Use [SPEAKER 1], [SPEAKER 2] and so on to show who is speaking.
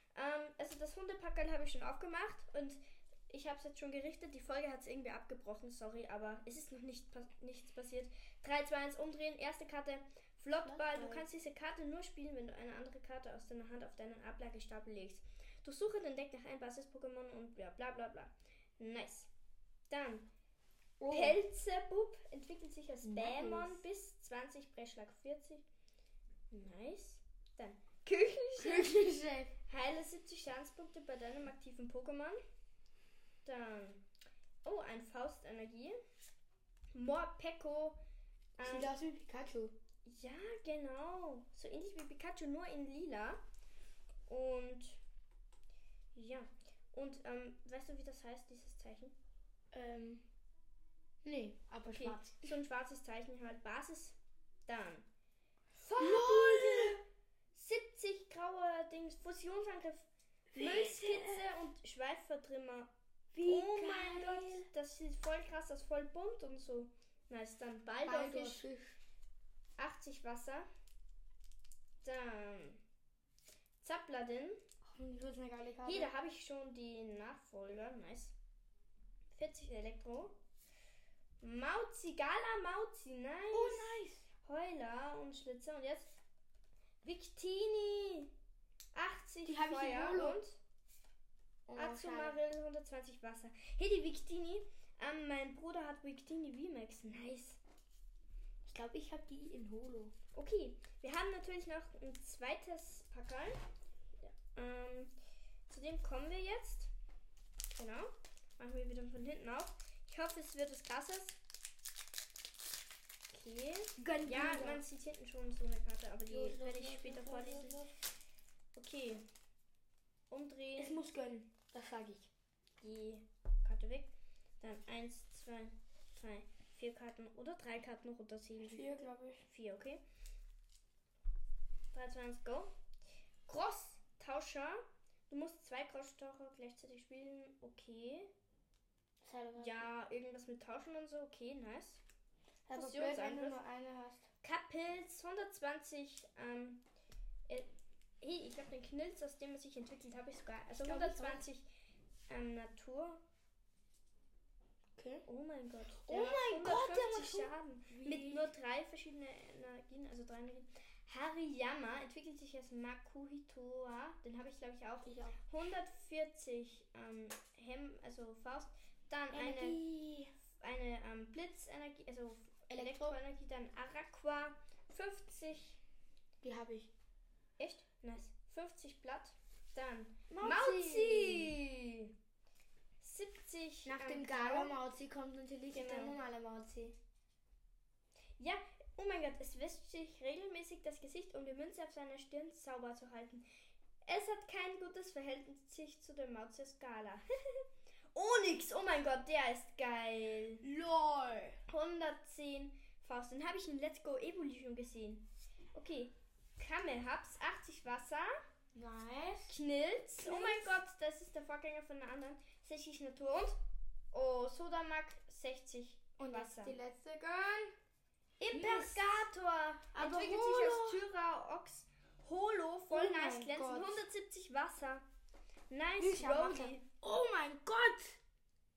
[SPEAKER 1] Ähm, also das Hundepackerl habe ich schon aufgemacht und ich habe es jetzt schon gerichtet. Die Folge hat es irgendwie abgebrochen, sorry, aber es ist noch nicht pas nichts passiert. 3, 2, 1 umdrehen. Erste Karte, Flopball. Du
[SPEAKER 2] Flopball.
[SPEAKER 1] kannst diese Karte nur spielen, wenn du eine andere Karte aus deiner Hand auf deinen Ablagestapel legst. Durchsuche den Deck nach einem Basis-Pokémon und bla bla bla bla. Nice. Dann,
[SPEAKER 2] Oh.
[SPEAKER 1] Pelzebub entwickelt sich als
[SPEAKER 2] Nice.
[SPEAKER 1] Bämon bis 20, Breschlag 40. Nice. Dann, Küchenchef.
[SPEAKER 2] Küchenchef.
[SPEAKER 1] Heile 70 Schadenspunkte bei deinem aktiven Pokémon. Dann. Oh, ein Faustenergie. Morpeko.
[SPEAKER 2] Sieht
[SPEAKER 1] Ähm,
[SPEAKER 2] aus wie Pikachu.
[SPEAKER 1] ja, genau. So ähnlich wie Pikachu, nur in lila. Und. Ja. Und ähm, weißt du, wie das heißt, dieses Zeichen?
[SPEAKER 2] Ähm. Nee, aber
[SPEAKER 1] Okay,
[SPEAKER 2] schwarz.
[SPEAKER 1] so ein schwarzes Zeichen halt. Basis. Dann.
[SPEAKER 2] LOL!
[SPEAKER 1] 70 graue Dings. Fusionsangriff. Müllskizze und Schweifvertrimmer.
[SPEAKER 2] Wie
[SPEAKER 1] oh mein
[SPEAKER 2] geil.
[SPEAKER 1] Gott, das sieht voll krass, das ist voll bunt und so. Nice, dann Baldorfisch,
[SPEAKER 2] Fisch.
[SPEAKER 1] 80 Wasser. Dann Zapladin.
[SPEAKER 2] Hoffentlich wird eine geile Karte.
[SPEAKER 1] Hier, da habe ich schon die Nachfolger, nice. 40 Elektro. Mauzi, Gala Mauzi, nice.
[SPEAKER 2] Oh, nice.
[SPEAKER 1] Heuler und Schlitzer und jetzt Victini. 80
[SPEAKER 2] Die habe ich in
[SPEAKER 1] Feuer
[SPEAKER 2] Holo.
[SPEAKER 1] und
[SPEAKER 2] Oh, schade.
[SPEAKER 1] Azumarill 120 Wasser. Hey, die Victini. Ähm, mein Bruder hat Victini VMAX. Nice.
[SPEAKER 2] Ich glaube, ich habe die in Holo.
[SPEAKER 1] Okay, wir haben natürlich noch ein zweites Packerl. Ja. Ähm, zu dem kommen wir jetzt. Genau. Machen wir wieder von hinten auf. Ich hoffe, es wird was krasses. Okay.
[SPEAKER 2] Gönn
[SPEAKER 1] Ja, man sieht hinten schon so eine Karte, aber die werde ich später vorlesen. Okay. Umdrehen.
[SPEAKER 2] Es muss gönnen. Das sage ich.
[SPEAKER 1] die Karte weg. Dann 1, 2, 3, 4 Karten oder 3 Karten runterziehen.
[SPEAKER 2] Vier, glaube ich.
[SPEAKER 1] 4, okay. 3, 2, 1, go. Cross-Tauscher. Du musst zwei Cross-Taucher gleichzeitig spielen. Okay. Ja, irgendwas mit Tauschen und so. Okay, nice.
[SPEAKER 2] aber blöd, wenn du
[SPEAKER 1] Fusionsangriff.
[SPEAKER 2] nur eine hast.
[SPEAKER 1] Kappels, 120. Ähm, äh, hey, ich habe den Knilz, aus dem es sich entwickelt, habe ich sogar. Also
[SPEAKER 2] glaub, ich auch.
[SPEAKER 1] 120 ähm, Natur.
[SPEAKER 2] Okay.
[SPEAKER 1] Oh mein Gott.
[SPEAKER 2] Oh mein Gott, der macht
[SPEAKER 1] 150 Schaden.
[SPEAKER 2] Wie?
[SPEAKER 1] Mit nur drei verschiedenen Energien, also drei Energien. Hariyama entwickelt sich als Makuhitoa. Den habe ich, glaube ich, auch.
[SPEAKER 2] Ich auch.
[SPEAKER 1] 140 ähm, Hem, also Faust. Dann eine, eine ähm, Blitzenergie, also
[SPEAKER 2] Elektro.
[SPEAKER 1] Elektroenergie. Dann Araqua. 50.
[SPEAKER 2] Die habe ich.
[SPEAKER 1] Echt? Nice. 50 Blatt. Dann
[SPEAKER 2] Mauzi.
[SPEAKER 1] Mauzi. 70.
[SPEAKER 2] Nach
[SPEAKER 1] ähm,
[SPEAKER 2] dem
[SPEAKER 1] Grau.
[SPEAKER 2] Gala-Mauzi kommt natürlich
[SPEAKER 1] Genau.
[SPEAKER 2] der normale Mauzi.
[SPEAKER 1] Ja, oh mein Gott, es wäscht sich regelmäßig das Gesicht, um die Münze auf seiner Stirn sauber zu halten. Es hat kein gutes Verhältnis sich zu der Maut der Skala. Onyx, oh mein Gott, der ist geil.
[SPEAKER 2] LOL!
[SPEAKER 1] 110 Faust, den habe ich in Let's Go Evoli schon gesehen. Okay, Kamelhaps, 80 Wasser,
[SPEAKER 2] Nice.
[SPEAKER 1] Knilz, oh mein
[SPEAKER 2] Knilz.
[SPEAKER 1] Gott, das ist der Vorgänger von einer anderen, 60 Natur und oh, Sodamak, 60
[SPEAKER 2] Und
[SPEAKER 1] Wasser.
[SPEAKER 2] jetzt die letzte Girl.
[SPEAKER 1] Impergator
[SPEAKER 2] Aber
[SPEAKER 1] entwickelt
[SPEAKER 2] Holo-
[SPEAKER 1] sich als Tyra Ochs. Holo, voll
[SPEAKER 2] Oh
[SPEAKER 1] nice,
[SPEAKER 2] mein
[SPEAKER 1] glänzend,
[SPEAKER 2] Gott.
[SPEAKER 1] 170 Wasser. Nice,
[SPEAKER 2] Roadie.
[SPEAKER 1] Rowdy.
[SPEAKER 2] Oh mein Gott!